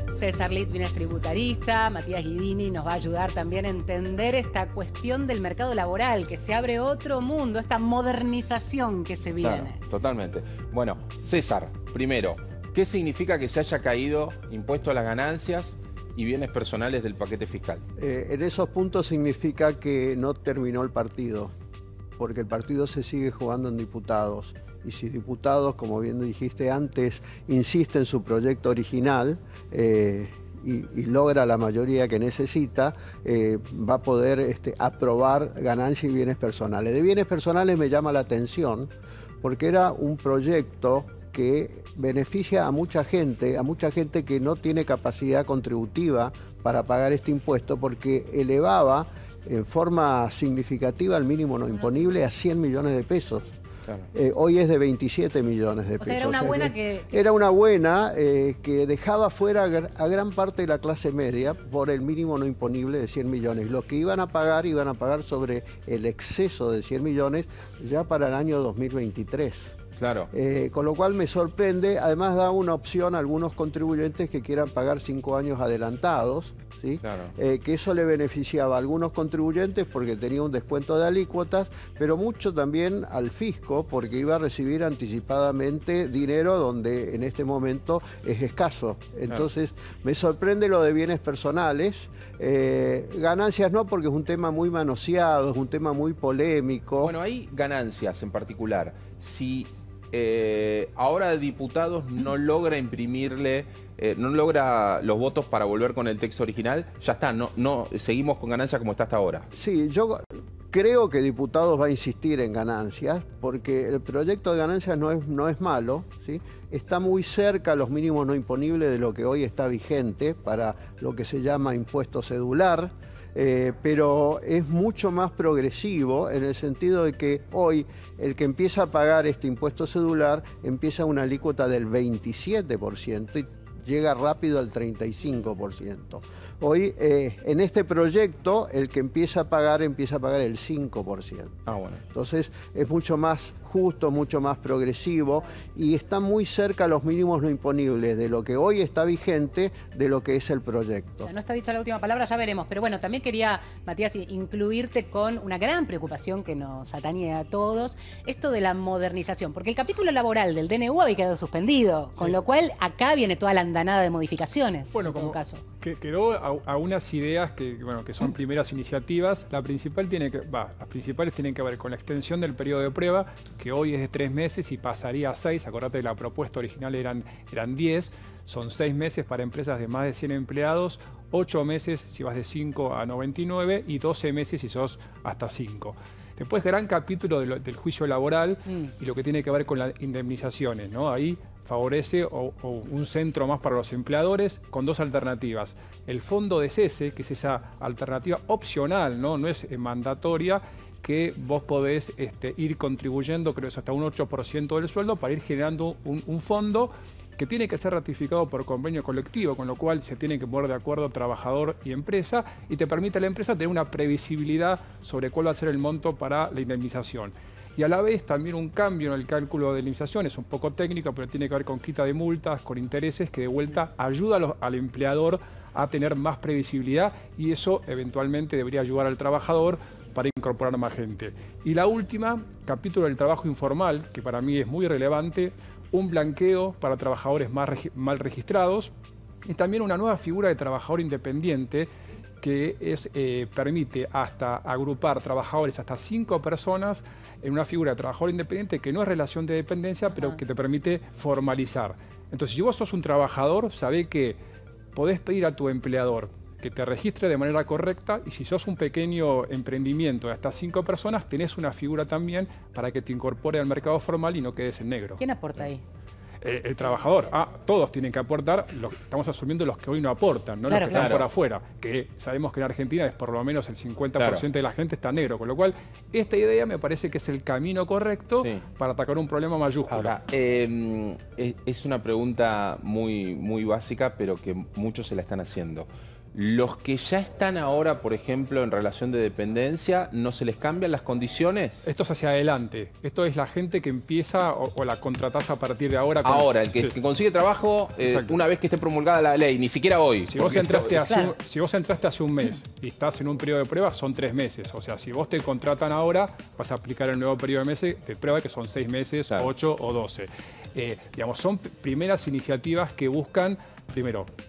César Litvin es tributarista, Matías Guidini nos va a ayudar también a entender esta cuestión del mercado laboral, que se abre otro mundo, esta modernización que se viene. Totalmente. Bueno, César, primero, ¿qué significa que se haya caído impuesto a las ganancias y bienes personales del paquete fiscal. Eh, en esos puntos significa que no terminó el partido, porque el partido se sigue jugando en diputados. Y si diputados, como bien dijiste antes, insiste en su proyecto original, eh, y, logra la mayoría que necesita, eh, va a poder este, aprobar ganancias y bienes personales. De bienes personales me llama la atención porque era un proyecto que beneficia a mucha gente, a mucha gente que no tiene capacidad contributiva para pagar este impuesto porque elevaba en forma significativa el mínimo no imponible a 100 millones de pesos. Eh, hoy es de 27 millones de pesos. era una buena que... Era una buena eh, que dejaba fuera a gran parte de la clase media por el mínimo no imponible de 100 millones. Lo que iban a pagar, iban a pagar sobre el exceso de 100 millones ya para el año 2023. Claro. Eh, con lo cual me sorprende, además da una opción a algunos contribuyentes que quieran pagar cinco años adelantados, ¿sí? Eh, que eso le beneficiaba a algunos contribuyentes porque tenía un descuento de alícuotas, pero mucho también al fisco porque iba a recibir anticipadamente dinero donde en este momento es escaso. Entonces me sorprende lo de bienes personales, eh, ganancias no porque es un tema muy manoseado, es un tema muy polémico. Bueno, hay ganancias en particular. Si eh, ahora diputados no logra imprimirle, eh, no logra los votos para volver con el texto original, ya está, no, seguimos con ganancias como está hasta ahora. Sí, yo creo que diputados va a insistir en ganancias, porque el proyecto de ganancias no es, no es malo, ¿sí? está muy cerca a los mínimos no imponibles de lo que hoy está vigente para lo que se llama impuesto cedular. Eh, pero es mucho más progresivo en el sentido de que hoy el que empieza a pagar este impuesto cedular empieza una alícuota del 27% y llega rápido al 35%. Hoy, eh, en este proyecto, el que empieza a pagar, empieza a pagar el 5%. Ah, bueno. Entonces, es mucho más justo, mucho más progresivo y está muy cerca a los mínimos no imponibles de lo que hoy está vigente de lo que es el proyecto. no está dicha la última palabra, ya veremos. Pero bueno, también quería, Matías, incluirte con una gran preocupación que nos atañe a todos, esto de la modernización, porque el capítulo laboral del DNU había quedado suspendido, con lo cual acá viene toda la andanada de modificaciones, bueno, en todo caso. Que quedó a, unas ideas que, bueno, que son primeras iniciativas. La principal tiene que, va, las principales tienen que ver con la extensión del periodo de prueba, que hoy es de tres meses y pasaría a seis. Acordate que la propuesta original eran, eran diez. Son seis meses para empresas de más de 100 empleados, ocho meses si vas de 5 a 99 y 12 meses si sos hasta 5. Después, gran capítulo del juicio laboral mm. y lo que tiene que ver con las indemnizaciones. ¿no? Ahí favorece un centro más para los empleadores con dos alternativas. El fondo de cese, que es esa alternativa opcional, no, no es mandatoria, que vos podés este, ir contribuyendo, creo que es hasta un 8% del sueldo, para ir generando un, fondo que tiene que ser ratificado por convenio colectivo, con lo cual se tiene que poner de acuerdo trabajador y empresa y te permite a la empresa tener una previsibilidad sobre cuál va a ser el monto para la indemnización. Y a la vez también un cambio en el cálculo de indemnización, es un poco técnico, pero tiene que ver con quita de multas, con intereses, que de vuelta ayuda al empleador a tener más previsibilidad y eso eventualmente debería ayudar al trabajador para incorporar más gente. Y la última, capítulo del trabajo informal, que para mí es muy relevante, un blanqueo para trabajadores mal registrados y también una nueva figura de trabajador independiente que es, eh, permite hasta agrupar trabajadores hasta cinco personas en una figura de trabajador independiente que no es relación de dependencia, pero ah. que te permite formalizar. Entonces, si vos sos un trabajador, sabe que podés pedir a tu empleador que te registre de manera correcta y si sos un pequeño emprendimiento de hasta cinco personas, tenés una figura también para que te incorpore al mercado formal y no quedes en negro. ¿Quién aporta ahí? Eh, el trabajador. Ah, todos tienen que aportar, estamos asumiendo los que hoy no aportan, no los que están por afuera, que sabemos que en Argentina es por lo menos el 50% de la gente está negro, con lo cual esta idea me parece que es el camino correcto para atacar un problema mayúsculo. Ahora, em, es una pregunta muy, muy básica, pero que muchos se la están haciendo. Los que ya están ahora, por ejemplo, en relación de dependencia, ¿no se les cambian las condiciones? Esto es hacia adelante. Esto es la gente que empieza o, o la contratás a partir de ahora. con- Ahora, el que, Sí. que consigue trabajo eh, una vez que esté promulgada la ley, ni siquiera hoy. Si vos, entraste hace Claro. un, si vos entraste hace un mes y estás en un periodo de prueba, son tres meses. O sea, si vos te contratan ahora, vas a aplicar el nuevo periodo de meses de prueba, que son seis meses, Claro. ocho o doce. Eh, digamos, son primeras iniciativas que buscan, primero,